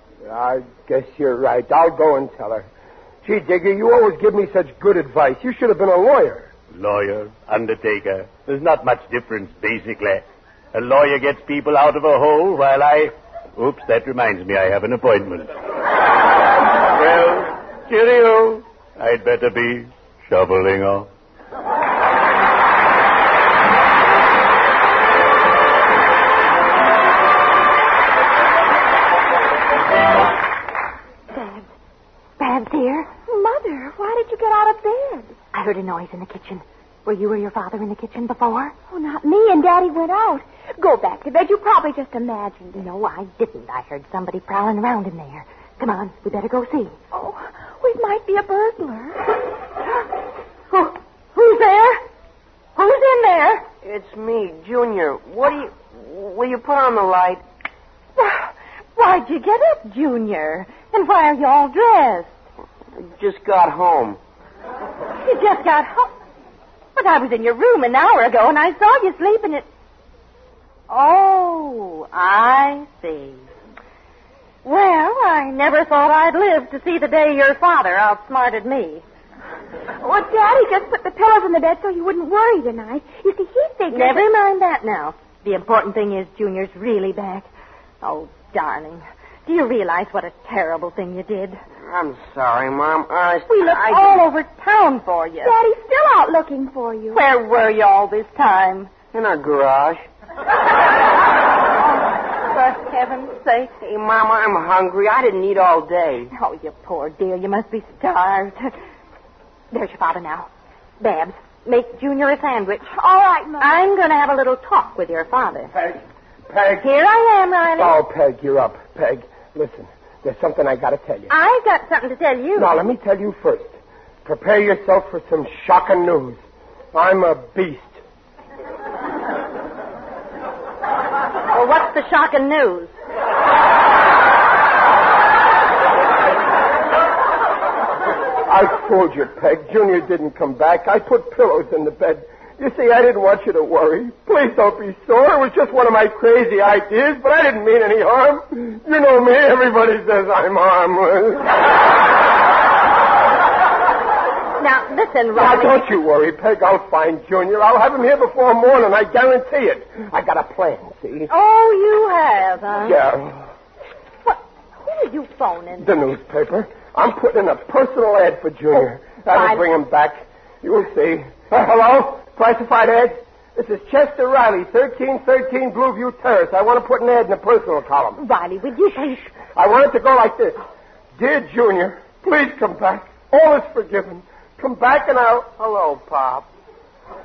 I guess you're right. I'll go and tell her. Gee, Digger, you always give me such good advice. You should have been a lawyer. Lawyer, undertaker, there's not much difference, basically. A lawyer gets people out of a hole while I. Oops, that reminds me I have an appointment. well, cheerio. I'd better be shoveling off. Babs. Babs, dear. Mother, why did you get out of bed? I heard a noise in the kitchen. Were you or your father in the kitchen before? Oh, not me. And Daddy went out. Go back to bed. You probably just imagined it. No, I didn't. I heard somebody prowling around in there. Come on, we better go see. Oh, we might be a burglar. Who, who's there? Who's in there? It's me, Junior. What do you. Will you put on the light? Why'd you get up, Junior? And why are you all dressed? I just got home. You just got home. But I was in your room an hour ago and I saw you sleeping it. Oh, I see. Well, I never thought I'd live to see the day your father outsmarted me. Well, Daddy just put the pillows in the bed so you wouldn't worry tonight. You see, he figured... Never mind that now. The important thing is Junior's really back. Oh, darling. Do you realize what a terrible thing you did? I'm sorry, Mom. Honest. We looked I all over town for you. Daddy's still out looking for you. Where were you all this time? In our garage. For heaven's sake. Hey, Mom, I'm hungry. I didn't eat all day. Oh, you poor dear. You must be starved. There's your father now. Babs, make Junior a sandwich. All right, Mom. I'm going to have a little talk with your father. Peg. Peg. Here I am, Riley. Oh, Peg, you're up. Peg, listen. There's something I gotta tell you. I've got something to tell you. Now, let me tell you first. Prepare yourself for some shocking news. I'm a beast. Well, what's the shocking news? I fooled you, Peg. Junior didn't come back. I put pillows in the bed. You see, I didn't want you to worry. Please don't be sore. It was just one of my crazy ideas, but I didn't mean any harm. You know me. Everybody says I'm harmless. Now, listen, Now, Riley. don't you worry, Peg. I'll find Junior. I'll have him here before morning. I guarantee it. I got a plan, see? Oh, you have, huh? Yeah. What? Who are you phoning? The newspaper. I'm putting in a personal ad for Junior. That'll fine. bring him back. You'll see. Uh, hello? Classified ad? This is Chester Riley, 1313 Blueview Terrace. I want to put an ad in the personal column. Riley, will you please? I want it to go like this. Dear Junior, please come back. All is forgiven. Come back and I'll... Hello, Pop.